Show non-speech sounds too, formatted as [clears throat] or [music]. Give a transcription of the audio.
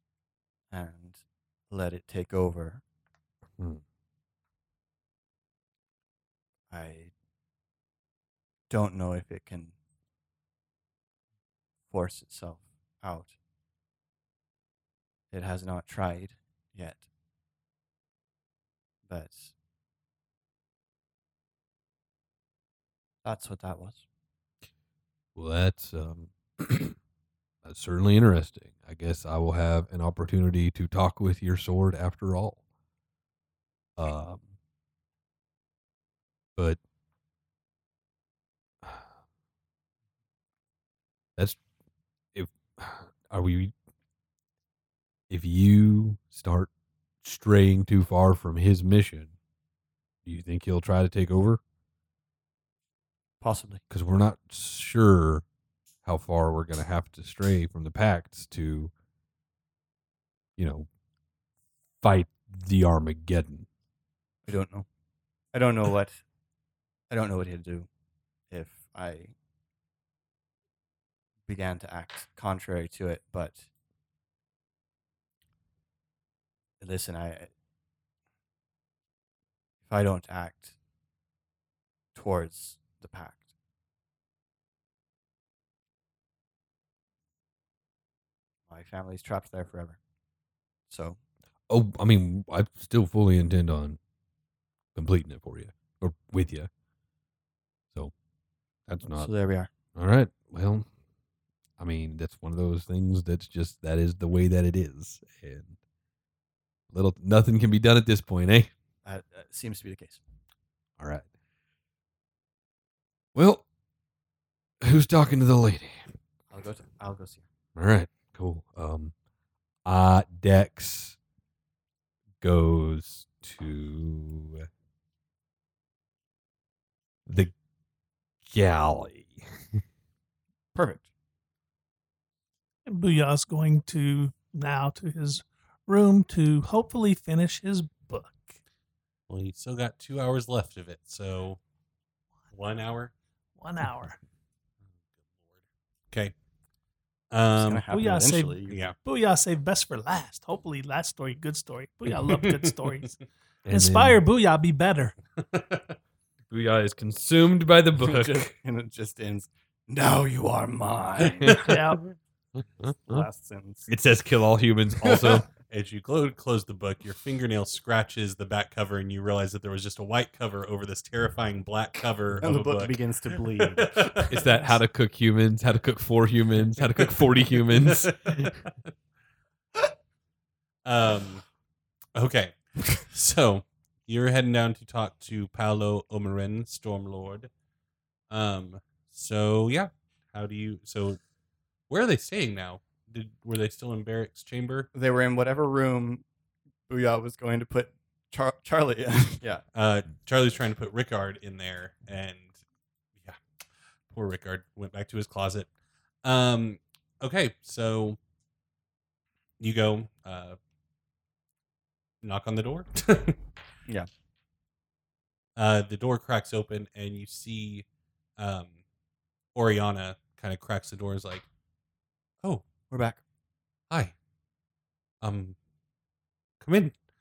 and let it take over. Hmm. I don't know if it can force itself out. It has not tried yet. But that's what that was. Well, that's um, [clears throat] that's certainly interesting. I guess I will have an opportunity to talk with your sword after all. Um, but [sighs] that's if [sighs] are we if you start straying too far from his mission, do you think he'll try to take over? Possibly. because we're not sure how far we're going to have to stray from the pacts to, you know, fight the Armageddon. I don't know. I don't know what. I don't know what he'd do if I began to act contrary to it. But listen, I if I don't act towards the pact, my family's trapped there forever. So Oh, I mean, I still fully intend on completing it for you or with you. So that's not so there we are. all right. Well, I mean, that's one of those things that's just that is the way that it is, and little nothing can be done at this point, eh? That, that seems to be the case. All right. Well, who's talking to the lady? I'll go. To, I'll go see. her. All right, cool. Um, uh, Dex goes to the galley. Perfect. And Booyah's going to now to his room to hopefully finish his book. Well, you still got two hours left of it, so one hour. One hour. Okay. It's gonna Um. happen yeah, save- eventually. You- Yeah. Booyah saved best for last. Hopefully, last story, good story. Booyah love good stories. And Inspire Booyah, be better. then Booyah is consumed by the Just- book. and [laughs] it just ends. Now you are mine. Yeah. [laughs] Last sentence. it says kill all humans. [laughs] Also, As you clo- close the book, your fingernail scratches the back cover, and you realize that there was just a white cover over this terrifying black cover And of the a book, book. begins to bleed. [laughs] it's that how to cook humans, how to cook four humans, how to cook forty humans. [laughs] um, okay, so you're heading down to talk to Paolo Omerin, Stormlord. Um, so yeah, how do you? So, where are they staying now? Did were they still in Barracks chamber? they were in whatever room Booyah was going to put Char- Charlie in. [laughs] yeah. Uh, Charlie's trying to put Rickard in there, and yeah, poor Rickard went back to his closet. Um, okay, so you go uh, knock on the door. [laughs] Yeah. Uh, the door cracks open, and you see um, Oriana kind of cracks the door. Is like, oh, We're back. hi um come in